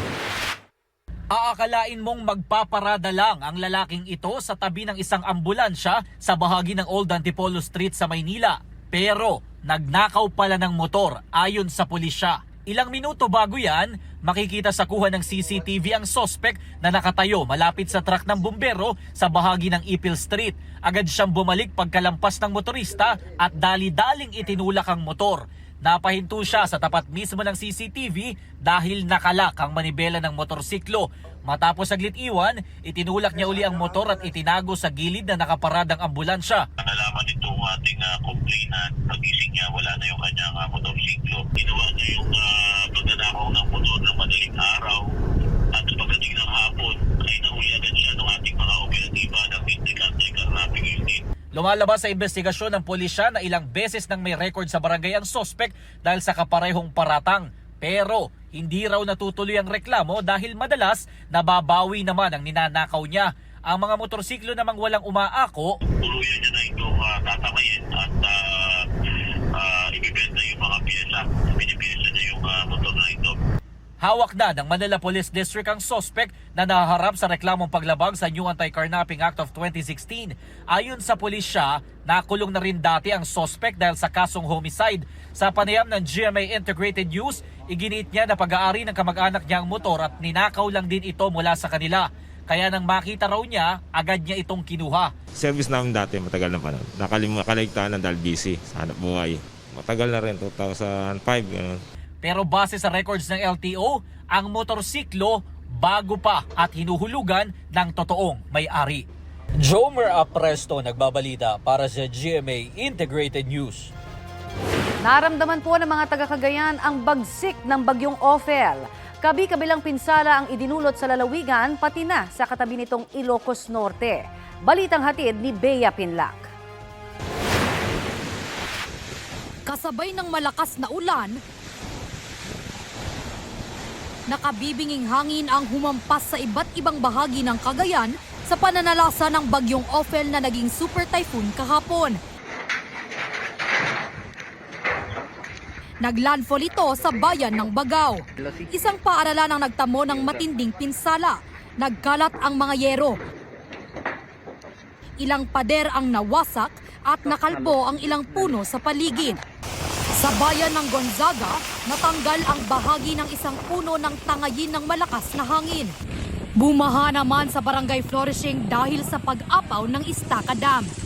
Aakalain mong magpaparada lang ang lalaking ito sa tabi ng isang ambulansya sa bahagi ng Old Antipolo Street sa Maynila. Pero nagnakaw pala ng motor ayon sa pulisya. Ilang minuto bago yan, makikita sa kuha ng CCTV ang sospek na nakatayo malapit sa truck ng bumbero sa bahagi ng Ipil Street. Agad siyang bumalik pagkalampas ng motorista at dali-daling itinulak ang motor. Napahinto siya sa tapat mismo ng CCTV dahil nakalak ang manibela ng motorsiklo. Matapos saglit iwan, itinulak niya uli ang motor at itinago sa gilid na nakaparadang ambulansya. nalaman ating uh, complainant, pagising niya, wala na yung kanyang uh, motorsiklo. Ginawa niya yung uh, ng motor ng madaling araw. At pagdating ng hapon, ay nahuli siya ng ating mga operatiba ng District Anti-Carnapping Unit. Lumalabas sa investigasyon ng pulisya na ilang beses nang may record sa barangay ang sospek dahil sa kaparehong paratang. Pero hindi raw natutuloy ang reklamo dahil madalas nababawi naman ang ninanakaw niya. Ang mga motorsiklo namang walang umaako, Tuluyan niya na itong uh, tatamayin at uh, uh, ibibenta yung mga pyesa. Pinipiyesa niya yung uh, motor na ito. hawak na ng Manila Police District ang sospek na naharap sa reklamong paglabag sa New Anti-Carnapping Act of 2016. Ayon sa pulisya, nakulong na rin dati ang sospek dahil sa kasong homicide. Sa panayam ng GMA Integrated News, iginiit niya na pag-aari ng kamag-anak niya ang motor at ninakaw lang din ito mula sa kanila. Kaya nang makita raw niya, agad niya itong kinuha. Service namin dati, matagal na panahon. Nakalim, nakaligtaan ng dahil busy sa hanap buhay. Matagal na rin, 2005, gano'n. Pero base sa records ng LTO, ang motorsiklo bago pa at hinuhulugan ng totoong may-ari. Jomer Apresto nagbabalita para sa GMA Integrated News. Naramdaman po ng mga taga-Cagayan ang bagsik ng bagyong Ophel. Kabi-kabilang pinsala ang idinulot sa lalawigan pati na sa katabi nitong Ilocos Norte. Balitang hatid ni Bea Pinlac. Kasabay ng malakas na ulan, nakabibinging hangin ang humampas sa iba't ibang bahagi ng Cagayan sa pananalasa ng bagyong Ophel na naging super typhoon kahapon. Naglandfall ito sa bayan ng Bagaw. Isang paaralan ang nagtamo ng matinding pinsala. Nagkalat ang mga yero. Ilang pader ang nawasak at nakalbo ang ilang puno sa paligid. Sa bayan ng Gonzaga, natanggal ang bahagi ng isang puno ng tangayin ng malakas na hangin. Bumaha naman sa barangay Flourishing dahil sa pag-apaw ng Istaka Dam.